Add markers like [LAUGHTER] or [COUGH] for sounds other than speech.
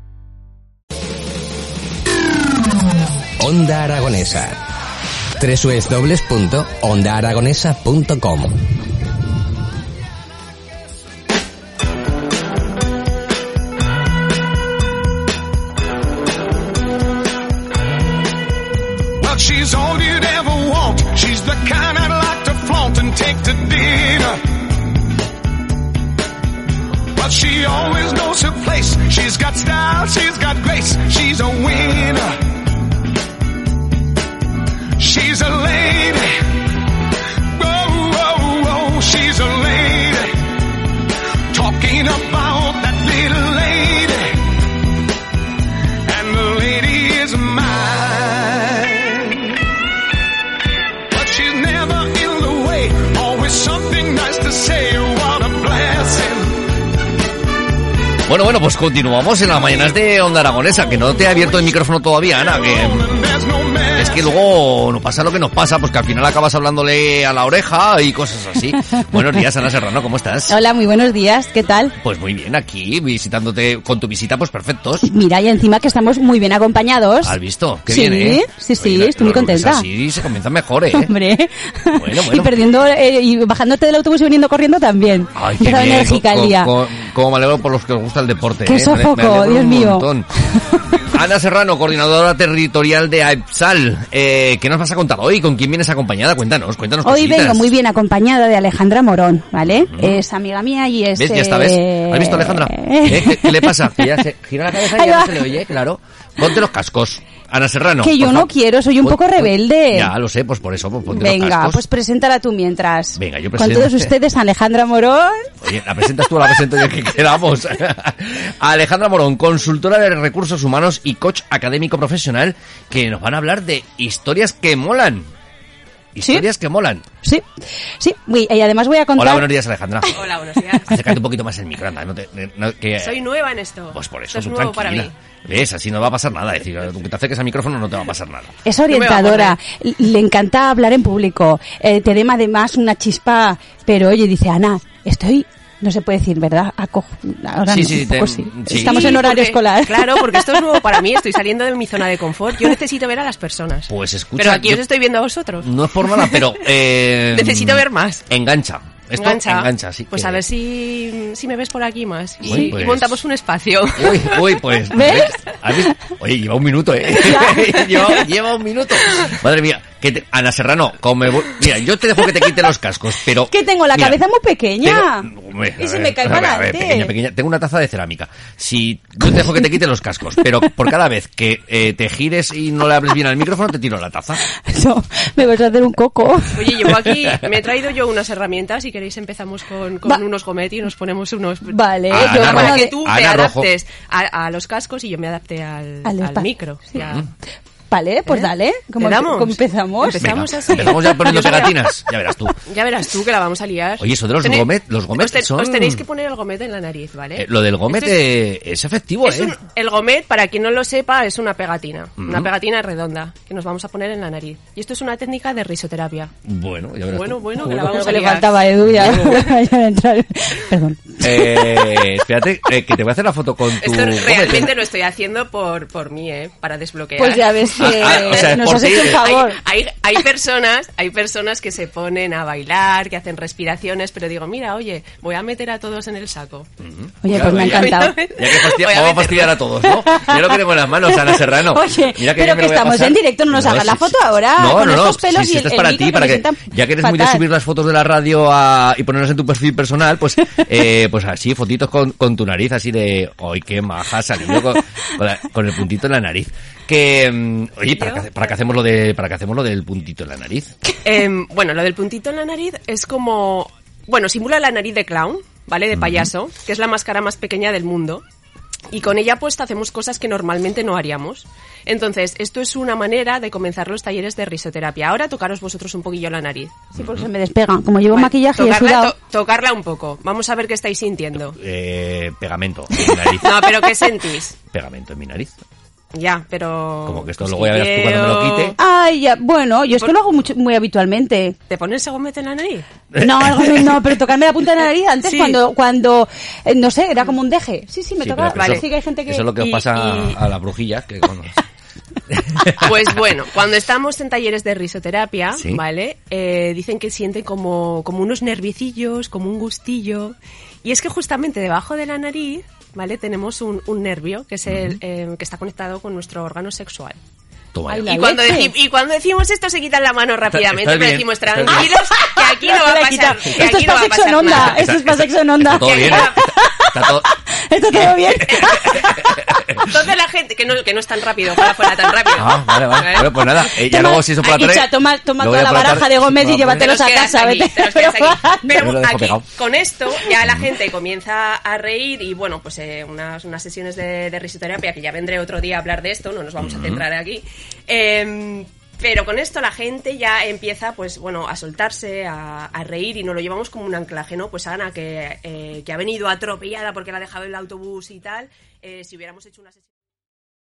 Onda Aragonesa. www.ondaaragonesa.com Well, she's all you'd ever want. She's the kind I'd like to flaunt and take to dinner. But she always knows her place. She's got style, she's got grace. She's a winner. She's a lady. Whoa, whoa, whoa, she's a lady. Talking about that little lady. And the lady is mine. But she's never in the way. Always something nice to say. What a blessing. Bueno, bueno, pues continuamos en las mañanas de Onda Aragonesa, que no te he abierto el micrófono todavía, Ana, que And there's no man. es que luego nos pasa lo que nos pasa, pues que al final acabas hablándole a la oreja y cosas [LAUGHS] así. Buenos días, Ana Serrano, ¿cómo estás? Hola, muy buenos días, ¿qué tal? Pues muy bien, aquí, visitándote con tu visita, pues perfectos. Mira, y encima que estamos muy bien acompañados. ¿Has [LAUGHS] visto? Qué Sí, bien, ¿eh? sí, sí, la- estoy muy los lunes contenta. Así se comienza mejor, [LAUGHS] ¿eh? Hombre. Bueno, bueno. Y perdiendo, eh, y bajándote del autobús y viniendo corriendo también. Ay, qué [LAUGHS] Empezaba bien. enérgica el Co- día. co- co- Cómo me alegro por los que os gusta el deporte. Qué ¿eh? Me- me sofoco, alegro Dios un mío. [LAUGHS] montón. Ana Serrano, coordinadora territorial de AEPSAL. Eh, ¿Qué nos vas a contar hoy? ¿Con quién vienes acompañada? Cuéntanos, cuéntanos Hoy cositas. vengo muy bien acompañada de Alejandra Morón, ¿vale? Es amiga mía y es... ¿Ves? Ya está, ¿ves? eh, ¿Has visto, [LAUGHS] Alejandra? ¿Eh? ¿Qué, qué le pasa? Que ya se gira la cabeza y Ahí ya no va. se le oye, claro. Ponte los cascos, Ana Serrano. Que yo por no favor. quiero, soy un Pon- poco pon- rebelde. Ya, lo sé, pues por eso, pues ponte los Venga, cascos. pues preséntala tú mientras. Venga, yo Con presento. todos ustedes, Alejandra Morón. Oye, la presentas tú, la presento yo que queramos. [LAUGHS] Alejandra Morón, consultora de recursos humanos y coach académico profesional, que nos van a hablar de historias que molan. Historias que molan. Sí, sí. Uy, Y además voy a contar... Hola, buenos días, Alejandra. Hola, buenos días. Acércate un poquito más el micro, anda, no te- no- que- Soy nueva en esto. Pues por eso, Esto es tú nuevo para tranquila. mí. ¿Ves? Así no va a pasar nada. Es decir, aunque te acerques al micrófono no te va a pasar nada. Es me va a orientadora, l- le encanta hablar en público, eh, te dema además una chispa, pero oye, dice Ana, estoy, no se puede decir, ¿verdad? Acojo, ahora Sí, no, sí, un te- poco sí. sí. Estamos Sí, en horario porque- escolar. Claro, porque esto es nuevo para [LAUGHS] mí. Estoy saliendo de mi zona de confort. Yo necesito ver a las personas. Pues escucha, Pero aquí yo- os estoy viendo a vosotros. No es por nada, [LAUGHS] pero... eh, Necesito ver más. Engancha. Esto engancha, engancha. sí. Pues que- a ver si, si me ves por aquí más. Y- Uy, y, pues. montamos un espacio. Uy, uy, pues. ¿Ves? ¿Has visto? Oye, lleva un minuto, ¿eh? [LAUGHS] lleva, lleva un minuto. Madre mía, que te- Ana Serrano, como me... mira, yo te dejo que te quite los cascos, pero. [LAUGHS] Que tengo la mira, cabeza muy pequeña. tengo- hombre, y a se ver, me cae a ver, para a ver, pequeña, adelante. pequeña. Tengo una taza de cerámica. Si yo te dejo que te quite los cascos, pero por cada vez que eh, te gires y no le hables bien al micrófono, te tiro la taza. [LAUGHS] No, me vas a hacer un coco. [LAUGHS] Oye, llevo [LAUGHS] aquí, me he traído yo unas herramientas. Si queréis, empezamos con, con Va. unos gometis y nos ponemos unos. Vale, Ah, yo Ana para bueno, Rojo. que de- tú te Ana Rojo. adaptes a, a los cascos y yo me adapte al, Al al, espacio. micro. Ya. Vale, pues ¿Eh? dale, como ¿Le damos? empezamos. Empezamos. Estamos así. empezamos ya poniendo pegatinas. Ya verás tú. Ya verás tú que la vamos a liar. Oye, eso de los Tenéis- gomet- los gomet os, ten- son- os tenéis que poner el gomet en la nariz, ¿vale? Eh, lo del gomet Esto es- eh, es, efectivo, es ¿eh? un- el gomet, para quien no lo sepa, es una pegatina. Una pegatina redonda que nos vamos a poner en la nariz. Y esto es una técnica de risoterapia. Bueno, ya verás Bueno, tú. bueno, que la Lo vamos que a le liar. faltaba a Edu ya. [LAUGHS] ya entrar. Perdón. Eh, espérate, eh, que te voy a hacer la foto con tu. Esto gomet. ¿eh? realmente lo estoy haciendo por, por mí, ¿eh? Para desbloquear. Pues ya ves que Ah, ah, o sea, nos por has ti, hecho un eh, Hay, favor. hay, hay personas hay personas que se ponen a bailar, que hacen respiraciones, pero digo, mira, oye, voy a meter a todos en el saco. Oye, Claro, pues me ha ya- encantado. Ya que fastidia- Voy vamos a a meterlo. fastidiar a todos, ¿no? Ya lo queremos en las manos, Ana Serrano. Oye, yo pero me que lo voy a estamos pasar. en directo, no nos hagas la sí, foto sí. ahora, No, con no, no. estos pelos sí, sí, y esto es el- para el ti, micro para que que, me sienta ya que eres muy de fatal. subir las fotos de la radio a- y ponerlas en tu perfil personal, [LAUGHS] pues, eh, pues así, fotitos con, con tu nariz, así de, ¡ay, qué maja ha salido con, con la- con el puntito en la nariz! Que, mm, oye, ¿para qué, para, qué hacemos lo de, ¿para qué hacemos lo del puntito en la nariz? Em, bueno, lo del puntito en la nariz es como... Bueno, simula la nariz de clown, ¿vale? De payaso, que es la máscara más pequeña del mundo. y con ella puesta hacemos cosas que normalmente no haríamos. Entonces, esto es una manera de comenzar los talleres de risoterapia. Ahora tocaros vosotros un poquillo la nariz. Sí, porque se me despega. Como llevo Vale, maquillaje y he tocarla, sudado. to- tocarla un poco. Vamos a ver qué estáis sintiendo. Eh, pegamento en mi nariz. No, pero ¿qué sentís? Pegamento en mi nariz. Ya, pero... pues Como que esto luego ya verás tú cuando me lo cosquilleo. quite. Ay, ya, bueno, yo es que lo hago mucho, muy habitualmente. ¿Te pones gomete en la nariz? No, algo así, no, pero tocarme la punta de la nariz antes Sí. cuando, cuando, eh, no sé, era como un deje. Sí, sí, me Sí, tocaba. pero Vale. eso- Sí que hay gente que... Eso es lo que os y- pasa y- a las brujillas. Que cuando- Pues bueno, cuando estamos en talleres de risoterapia, Sí. ¿vale? Eh, dicen que sienten como, como unos nervicillos, como un gustillo. Y es que justamente debajo de la nariz, ¿vale? Tenemos un, un nervio que, es el, eh, que está conectado con nuestro órgano sexual. Toma Ay, ya. la Y cuando, leche. deci- y cuando decimos esto se quitan la mano rápidamente, está pero bien, decimos está bien. tranquilos, que [LAUGHS] aquí no va a Mira, quita. pasar. que Esto aquí es para no va a sexo en pasar onda. nada. Esto es para sexo en onda. Está todo bien. ¿eh? Está todo... Está [LAUGHS] todo bien. Entonces la gente, que no, que no es tan rápido, ojalá fuera tan rápido. Ah, vale, vale. [LAUGHS] ¿Eh? Bueno, pues nada. eh, ya Toma- luego si eso por la Ay, tarde- Icha, toma- toma luego ya toda la por tarde- baraja de Gómez y No, llévatelo. pero- Te los quedas sacas, aquí, ¿sabes? te los quedas aquí. Pero Yo lo Pero dejo aquí, pegado. con esto, ya la gente comienza a reír y bueno, pues eh, unas, unas sesiones de, de risoterapia, que ya vendré otro día a hablar de esto, no nos vamos a centrar aquí. Em, pero con esto la gente ya empieza, pues bueno, a soltarse, a, a reír y nos lo llevamos como un anclaje, ¿no? Pues Ana, que, eh, que ha venido atropellada porque la ha dejado en el autobús y tal, eh, si hubiéramos hecho una sesión...